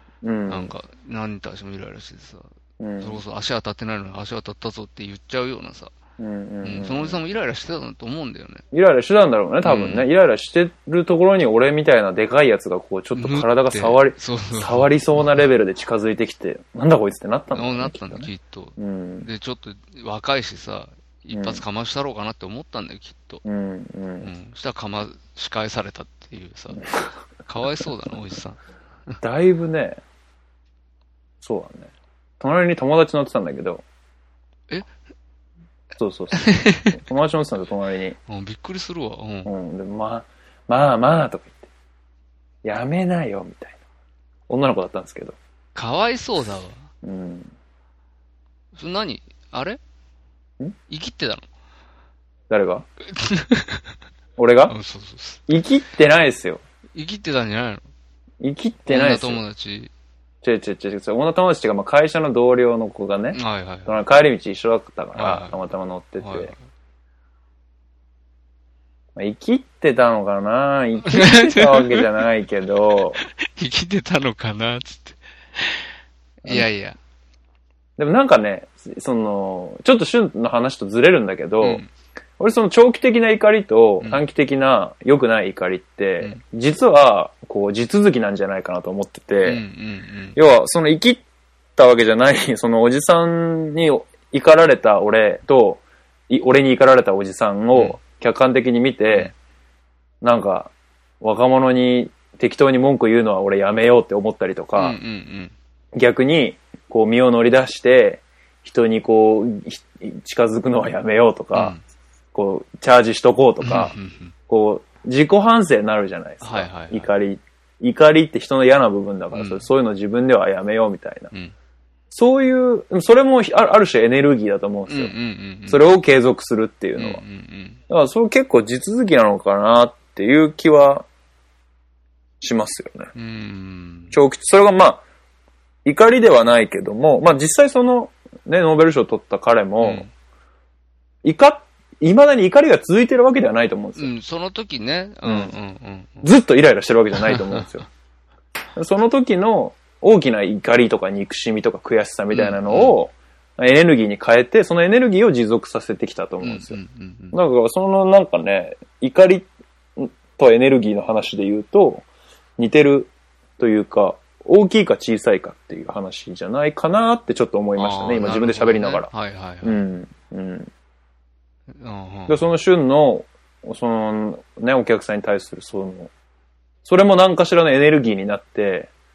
うん。なんか、何に対してもイライラしてさ、うん、それこそ足当たってないのに足当たったぞって言っちゃうようなさ、うんうんうんうんそのおじさんもイライラしてたと思うんだよね。イライラしてたんだろうね、多分ね。うんイライラしてるところに俺みたいなでかいやつがこう、ちょっと体が触り、そうそう。触りそうなレベルで近づいてきて、なんだこいつってなったんだろうねなったんだ、きっと。うん。で、ちょっと若いしさ、一発かましたろうかなって思ったんだよ、きっと。うん、う。うんん。したらかまし返されたっていうさ、かわいそうだな、おじさん。だいぶね、そうだね。隣に友達乗ってたんだけど。え？そうそうそう。友達乗ってたんだよ、隣に。うん、びっくりするわ。うん。うん。で、まあ、まあまあ、とか言って。やめなよ、みたいな。女の子だったんですけど。かわいそうだわ。うん。それ何？あれ？ん生きってた誰が？俺が？のうん、そうそうそう。生きってないですよ。生きってたんじゃないの？生きってないですよ。女友達。違う違う違う違う。女友達がまあ会社の同僚の子がね、はいはい。その帰り道一緒だったかはいはいら、たまたま乗ってて、はいはいまあ、生きってたのかな？生きってたわけじゃないけど、生きてたのかな？つって。いやいや。でもなんかね、その、ちょっと旬の話とずれるんだけど、うん。俺その長期的な怒りとうん。短期的な良くない怒りって、実は、こう、地続きなんじゃないかなと思ってて、うんうん要は、その生きったわけじゃない、そのおじさんに怒られた俺と、い俺に怒られたおじさんうん。を客観的に見て、なんか、若者に適当に文句言うのは俺やめようって思ったりとうん。うんか、うん逆に、こう身を乗り出して、人にこう、ひ近づくのはやめようとうん。か、こう、チャージしとこうとうんか、うんうんこう、自己反省になるじゃないですか。はいはいはい怒り。怒りって人の嫌な部分だから、うんそういうの自分ではやめようみたいな。うんそういう、それもあある種エネルギーだと思うんですうんうよ。んうん。それを継続するっていううんうんのは。だからそれ結構地続きなのかなっていう気はしますよね。うん。うん。長期、それがまあ、怒りではないけども、まあ実際その、ね、ノーベル賞を取った彼も、怒っ、未だに怒りが続いてるわけではないと思うんですよ。うん、その時ね。うんうんうん。ずっとイライラしてるわけじゃないと思うんですよ。その時の大きな怒りとか憎しみとか悔しさみたいなのを、エネルギーに変えて、そのエネルギーを持続させてきたと思うんですよ。だから、そのなんかね、怒りとエネルギーの話で言うと、似てるというか、大きいか小さいかっていう話じゃないかなってちょっと思いましたね。今自分で喋りながら。はいはいはい。うん。うん。うんうんで、その旬の、そのね、お客さんに対する、その、それも何かしらのエネルギーになって、